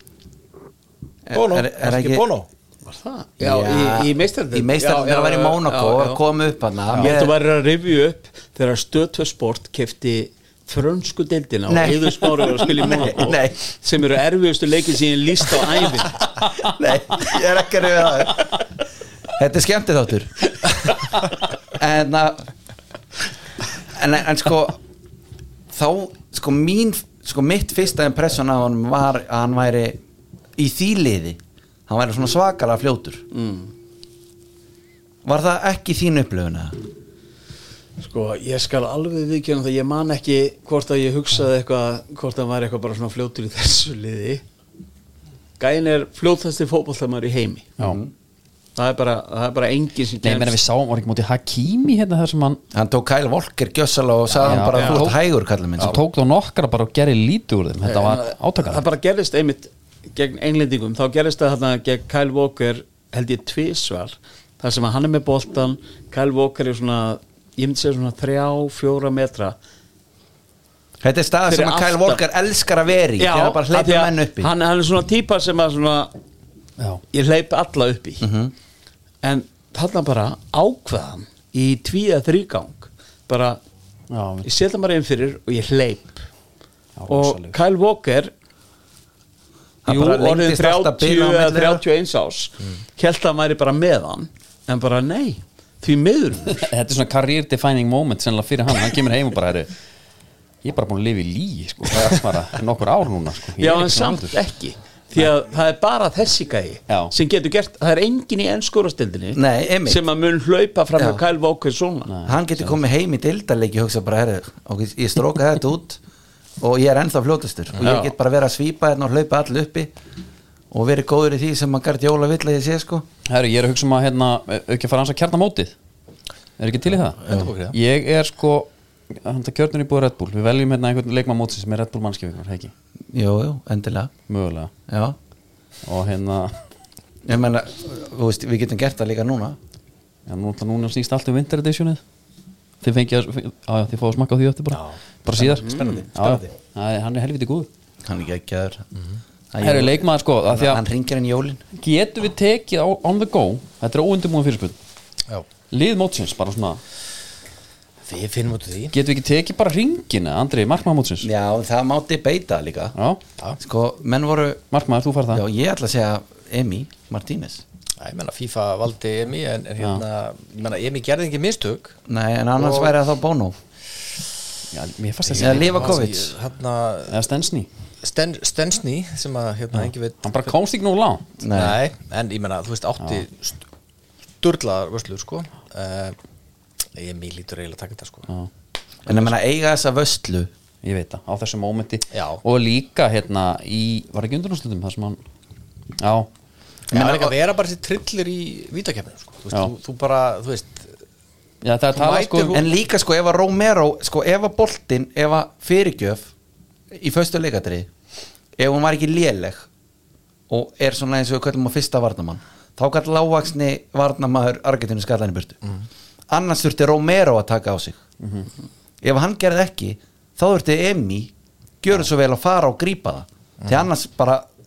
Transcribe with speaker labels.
Speaker 1: Er-
Speaker 2: Bono,
Speaker 1: er- er
Speaker 2: er
Speaker 1: ekki-
Speaker 2: ekki Bono
Speaker 3: var það? já, í, í meistardin
Speaker 1: í meistaradeldinni þegar hann var í Mónaco og var komið upp hann
Speaker 3: ég held að væri að rifja upp þegar stöðtöðsport kefti frönsku deildina og
Speaker 1: Nei.
Speaker 3: yður smári var að spila í Monaco
Speaker 1: Nei.
Speaker 3: sem eru erfiðustu leikin sem ég líst á ævin
Speaker 1: Nei, ég er ekki að reyða það Þetta er skemmtið þáttur En að En, en sko Þá, sko mín Sko mitt fyrsta impression á hann var Að hann væri í því liði Hann væri svona svakalega fljótur mm. Var það ekki þín upplöfuna?
Speaker 3: sko ég skal alveg viðkjöna það ég man ekki hvort að ég hugsaði eitthvað hvort að var eitthvað bara svona fljótur í þessu liði gæin er fljótasti fótbollamar í heimi
Speaker 4: já.
Speaker 3: það er bara, það er bara engin sem
Speaker 4: Nei, ég meina við sáum, var ekki mútið Hakimi hérna þar sem hann
Speaker 1: Hann tók Kyle Volker gjössala og sagði hann
Speaker 4: Já,
Speaker 1: bara
Speaker 4: já.
Speaker 1: Þú ert hægur kallar minn
Speaker 4: svo tók þá nokkra bara og gerði lítið úr þeim þetta var
Speaker 3: Eh, það
Speaker 4: átakar
Speaker 3: bara gerist einmitt gegn englendingum, þá gerist það þarna gegn Kyle Walker held ég tvísvar þar sem að hann er með boltan Kyle Walker er svona, ég myndi segja svona þrjá, fjóra metra
Speaker 1: Þetta er staða sem
Speaker 3: Fyrir
Speaker 1: að Kyle
Speaker 3: aftan.
Speaker 1: Volker elskar að veri í Þegar hann bara
Speaker 3: af því
Speaker 1: hleypir
Speaker 3: að
Speaker 1: menn uppi
Speaker 3: hann, hann er svona típa sem að svona
Speaker 4: já,
Speaker 3: ég hleyp alla uppi
Speaker 1: Mhm.
Speaker 3: en þarna bara ákveðan í tvíða þrýgang bara,
Speaker 4: já,
Speaker 3: ég setja maður einn fyrir og ég hleyp
Speaker 4: já,
Speaker 3: og
Speaker 4: rosalegur.
Speaker 3: Kyle Walker
Speaker 1: Það
Speaker 3: jú,
Speaker 1: bara
Speaker 3: orðin
Speaker 1: lengdist alltaf
Speaker 3: 30
Speaker 1: bilið á
Speaker 3: eða
Speaker 1: milli þeirra. Mm.
Speaker 3: 31 ás held að hann væri bara með hann en bara nei, því miður
Speaker 4: þetta er svona career defining moment sennilega fyrir hann, hann kemur heim og bara herri ég er bara búin að lifa í lí sko, það er bara nokkur ár núna sko. Ég
Speaker 3: Já,
Speaker 4: er
Speaker 3: en
Speaker 4: ekki
Speaker 3: samt
Speaker 4: svona aldur.
Speaker 3: ekki Því að það er bara þessi gæi
Speaker 4: Já.
Speaker 3: sem getur gert, það er engin í ennskórastildinni
Speaker 1: Nei, einmitt.
Speaker 3: sem að mun hlaupa fram hjá
Speaker 1: Já.
Speaker 3: Kyle Walker svona
Speaker 1: hann getur komið heim í deildarleiki og hugsa bara, herri, ok, ég stróka þetta út og ég er ennþá fljótastur og ég
Speaker 3: Já.
Speaker 1: get bara verið að svípa hérna og hlaupa all uppi og verið góður í því sem að Gert Jóla vill að ég sé sko
Speaker 4: Herru, ég er að hugsa um að hérna, ekki að fara hans að kjarna mótið Er ekki til í það?
Speaker 2: Já.
Speaker 4: Ég er sko Handa kjörnur í búið Red Bull Við veljum hérna einhvern leikmann mótið sem er Red Bull mannskifingar Ekki,
Speaker 1: jú, jú, endilega,
Speaker 4: mögulega
Speaker 1: já
Speaker 4: Og hérna,
Speaker 1: ég menna, þú veist, við getum gert það líka núna
Speaker 4: já, nú, ætla- núna snýst allt um Winter Editionið Þið fengið að, á, já, þið fáið að smakka á því eftir bara
Speaker 2: Já.
Speaker 4: Bara síðar
Speaker 2: Spennandi,
Speaker 4: Já,
Speaker 2: spennandi.
Speaker 4: já. Það er- Hann er helviti góð
Speaker 1: hann er ekki aður mm
Speaker 4: Herru, leikmann sko, af því
Speaker 1: hann
Speaker 4: að
Speaker 1: ringir enn Jólin
Speaker 4: getum við tekið á, on the go Þetta er óundumúin fyrirspunn
Speaker 2: Já.
Speaker 4: Lið mótsins, bara svona
Speaker 2: Við finnum út úr því
Speaker 4: Getum við ekki tekið bara ringina, Andri, markmaður mótsins
Speaker 1: já, það mátti beita líka
Speaker 4: Já,
Speaker 1: sko, menn voru,
Speaker 4: markmaður, þú far það
Speaker 1: já, ég ætla að segja Emi Martínez
Speaker 2: Já, Ég menna FIFA valdi EMI en, en hérna, ég menna EMI gerði ekki mistök
Speaker 1: nei, en annars
Speaker 2: Og-
Speaker 1: væri það þá Bono
Speaker 4: Já, mér fannst
Speaker 1: eða
Speaker 4: þessi
Speaker 1: Liva Kovic
Speaker 2: Hérna
Speaker 4: Eða Stensny
Speaker 2: Sten, Stensny sem að hérna engi veit
Speaker 4: Hann bara komst ekki nú langt
Speaker 1: Nei.
Speaker 2: Nei. en ég menna, þú veist, átti st sturlaðar vörslur, sko uh, EMI lítur eiginlega að taka þetta, sko
Speaker 4: Já,
Speaker 1: en ég menna eiga þessa vöslu
Speaker 4: Ég veit það, á þessu mómenti
Speaker 2: Já.
Speaker 4: Og líka hérna í Var ekki undurnúrslutum þar sem hann Já,
Speaker 2: Ég menna líka að vera bara sér trillir í vítakefnum, sko Þú, veist,
Speaker 4: Já.
Speaker 2: þú, þú bara, þú veist,
Speaker 4: já það er talað
Speaker 2: mætir
Speaker 4: sko
Speaker 2: þú-
Speaker 1: en líka sko ef að Romero sko ef að boltin, ef að fyrirgjöf í föstu leikatri ef hún var ekki léleg og er svona eins og við kallum á fyrsta varnamann þá gætt lágvaksni varnamaður Argentínu skallan í burtu
Speaker 2: Mhm.
Speaker 1: annars þurfti Romero að taka á sig ef hann gerði ekki þá þurfti Emi gjöru svo vel að fara og grípa það því annars bara,